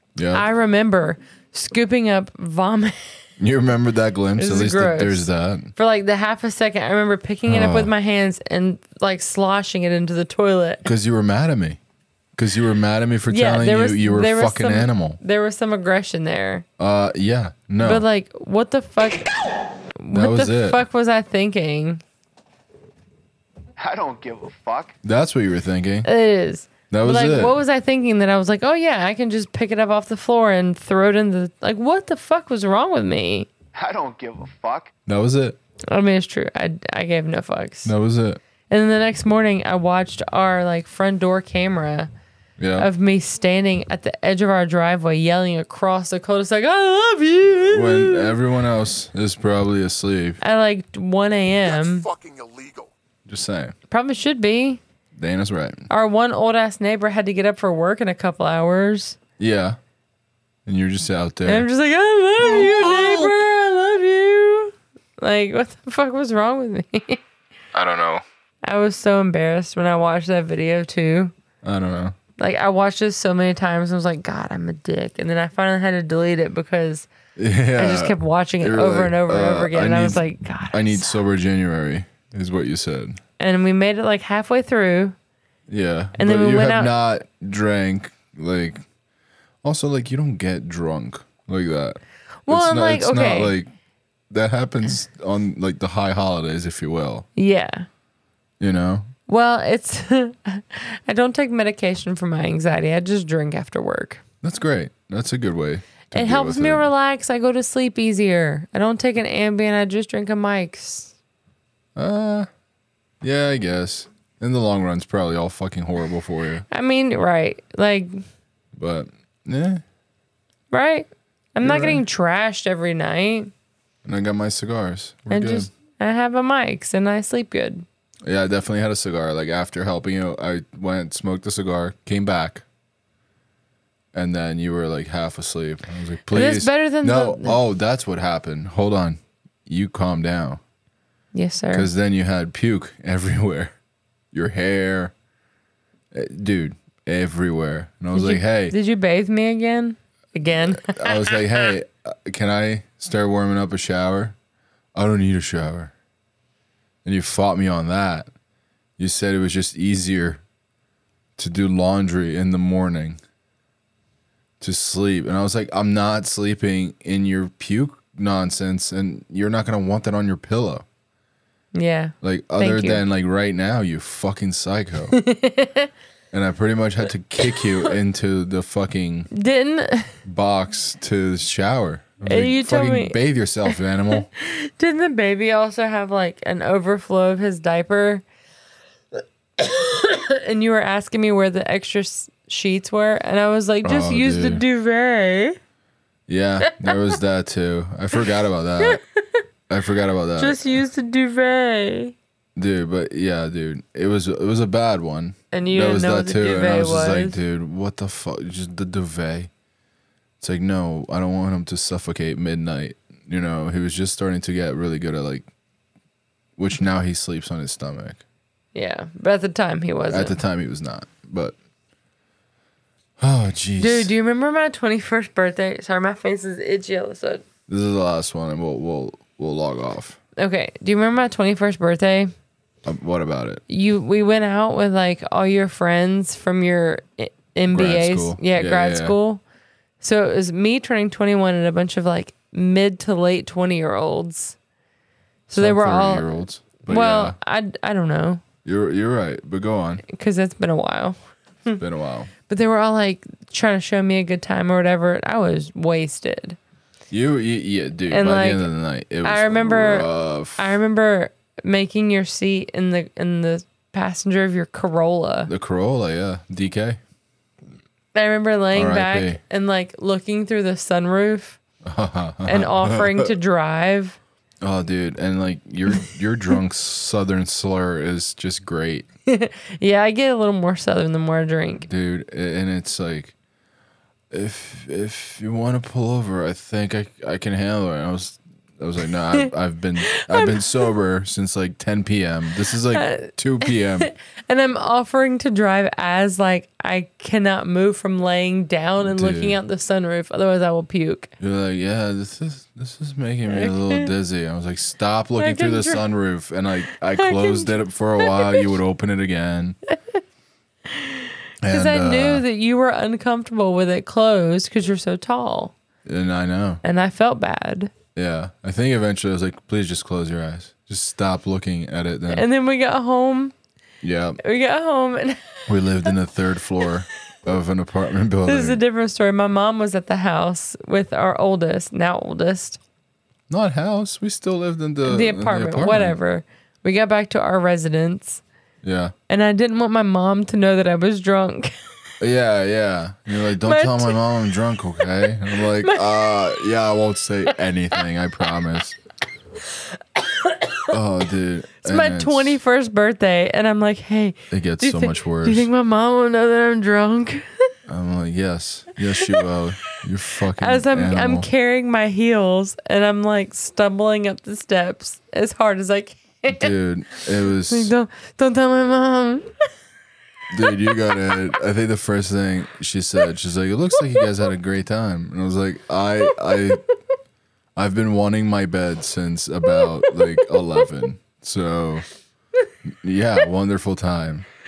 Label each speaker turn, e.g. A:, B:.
A: I
B: Yeah.
A: remember scooping up vomit
B: you remember that glimpse?
A: This
B: At
A: is
B: least that
A: gross.
B: there's that.
A: for like the half a second. I remember picking it up
B: Oh.
A: with my hands and like sloshing it into the toilet.
B: Because you were mad at me. Because you were mad at me for
A: Yeah,
B: telling
A: there
B: you
A: was
B: you were
A: there
B: a
A: was
B: fucking
A: some,
B: animal.
A: There was some aggression there,
B: Uh, yeah, no,
A: but like, what the fuck?
B: that
A: What
B: was
A: the
B: it.
A: fuck was I thinking?
C: I don't give a fuck.
B: That's what you were thinking.
A: It is.
B: That was
A: like,
B: it.
A: what was I thinking that I was like, oh yeah, I can just pick it up off the floor and throw it in the like. What the fuck was wrong with me?
C: I don't give a fuck.
B: that was it.
A: I mean, it's true. I, I gave no fucks.
B: That was it.
A: And then the next morning, I watched our like front door camera
B: Yeah.
A: of me standing at the edge of our driveway yelling across the cul-de-sac, "I love you."
B: when everyone else is probably asleep.
A: at like 1 a.m.
D: fucking illegal.
B: Just saying.
A: Probably should be.
B: Dana's right.
A: Our one old ass neighbor had to get up for work in a couple hours.
B: Yeah. And you're just out
A: And I'm
B: there.
A: just like, I love you, neighbor. I love you. Like, what the fuck was wrong with me?
B: I don't know.
A: I was so embarrassed when I watched that video too.
B: I don't know.
A: Like, I watched this so many times and was like, God, I'm a dick. And then I finally had to delete it because
B: Yeah.
A: I just kept watching it
B: you were
A: over
B: Uh, like,
A: and over and
B: uh,
A: over again.
B: I
A: and I
B: need-
A: was like, God,
B: I need
A: suck."
B: sober January is what you said.
A: And we made it like halfway through.
B: Yeah.
A: And then
B: but
A: we
B: you
A: went
B: have
A: out-
B: not drank like. Also, like you don't get drunk like that.
A: Well,
B: it's
A: I'm
B: not,
A: like,
B: it's
A: okay.
B: not like that happens on like the high holidays, if you will.
A: Yeah.
B: You know,
A: Well, it's, I don't take medication for my anxiety. I just drink after work.
B: that's great. That's a good way. to
A: It
B: deal
A: helps
B: with
A: me
B: it.
A: relax. I go to sleep easier. I don't take an Ambien. I just drink a Mike's.
B: Yeah, I guess. In the long run, it's probably all fucking horrible for you.
A: I mean, right? Like,
B: But yeah,
A: right? I'm not
B: You're
A: getting
B: right.
A: trashed every night.
B: and I got my cigars. We're
A: I
B: good.
A: just I have a Mike's and I sleep good.
B: Yeah, I definitely had a cigar. Like after helping you, I went smoked a cigar, came back, and then you were like half asleep. I was like,
A: But
B: "Please,
A: that's better than
B: no."
A: the-
B: oh, that's what happened. Hold on, you calm down,
A: Yes, sir.
B: because then you had puke everywhere, your hair, Eh, dude, everywhere. And I was
A: Did
B: like,
A: you-
B: "Hey,"
A: did you bathe me again? Again?
B: I was like, "Hey, uh, can I start warming up a shower?" I don't need a shower. And you fought me on that. You said it was just easier to do laundry in the morning to sleep. And I was like, "I'm not sleeping in your puke nonsense and you're not going to want that on your pillow."
A: yeah.
B: Like other
A: you.
B: than like right now, you fucking psycho. and I pretty much had to kick you into the fucking
A: Didn't
B: box to the shower. I was
A: And you told
B: "Fucking
A: me-
B: bathe yourself, animal.
A: didn't the baby also have like an overflow of his diaper? and you were asking me where the extra s- sheets were, and I was like, just
B: Oh,
A: use the
B: dude.
A: duvet.
B: yeah, there was that too. I forgot about that. I forgot about that,
A: Just use the duvet.
B: dude. But yeah, dude, it was it was a bad one.
A: And you
B: that
A: didn't
B: was
A: know
B: that
A: what the
B: too. and I
A: duvet
B: was, just like,
A: was.
B: dude, what the fuck? Just the duvet. It's like, no, I don't want him to suffocate midnight. You know, he was just starting to get really good at like, which now he sleeps on his stomach.
A: Yeah, but at the time he wasn't.
B: At the time, he was not. But oh, jeez,
A: Dude, do you remember my 21st birthday? Sorry, my face is itchy all of a sudden.
B: this is the last one, and we'll we'll we'll log off.
A: Okay, do you remember my 21st birthday?
B: Um, what about it?
A: You we went out with like all your friends from your I- MBAs,
B: school.
A: yeah,
B: Yeah,
A: grad
B: yeah, yeah.
A: school. So it was me turning 21 and a bunch of like mid to late 20 year olds. So they were all
B: year olds. But
A: well, I I don't know
B: yeah, you're you're right. But go on.
A: because it's been a while.
B: It's been a while.
A: But they were all like trying to show me a good time or whatever. and I was wasted.
B: You, you yeah, dude.
A: And,
B: by
A: like,
B: the end of the night, it was
A: I remember-
B: rough.
A: I remember making your seat in the in the passenger of your Corolla.
B: the Corolla, yeah, DK.
A: I remember laying
B: R.I.P..
A: back and like looking through the sunroof and offering to drive.
B: Oh, dude, and like your your drunk Southern slur is just great,
A: Yeah, I get a little more southern the more I drink.
B: dude. A- And it's like, if if you want to pull over, I think I I can handle it. And I was I was like, no, I've, I've been I've been sober since like 10 p.m. This is like 2 p.m.
A: And I'm offering to drive as like I cannot move from laying down and looking
B: Dude.
A: out the sunroof, otherwise I will puke.
B: You're like, yeah, this is this is making me a little dizzy. I was like, stop looking through
A: can
B: the
A: dri-
B: sunroof, and I I closed it for a while. You would open it again.
A: Because
B: And,
A: I
B: uh,
A: knew that you were uncomfortable with it closed because you're so tall.
B: and I know.
A: And I felt bad.
B: Yeah, I think eventually I was like, please just close your eyes, just stop looking at it. Then
A: And then we got home.
B: yeah,
A: We got home and
B: we lived in the third floor of an apartment
A: This is a
B: building.
A: different story. My mom was at the house with our oldest, now oldest,
B: Not house. We still lived in the
A: the apartment, whatever. We got back to our residence,
B: Yeah,
A: and I didn't want my mom to know that I was drunk.
B: yeah, yeah. And you're like, don't
A: My
B: tell my
A: t-
B: mom I'm drunk, okay? And I'm like, uh, yeah, I won't say anything. I promise. Oh, dude,
A: It's my
B: and
A: twenty first birthday, and I'm like, "Hey,
B: It gets
A: do you
B: so
A: thi-
B: much worse.
A: Do you think my mom will know that I'm drunk?"
B: I'm like, yes, yes, you will. You're fucking.
A: As I'm I'm
B: animal.
A: carrying my heels, and I'm like stumbling up the steps as hard as I can.
B: dude, it was.
A: Like, don't don't tell my mom.
B: Dude, you got it. I think the first thing she said, she's like, "It looks like you guys had a great time," and I was like, "I, I, I've been wanting my bed since about like eleven. So, yeah, wonderful time."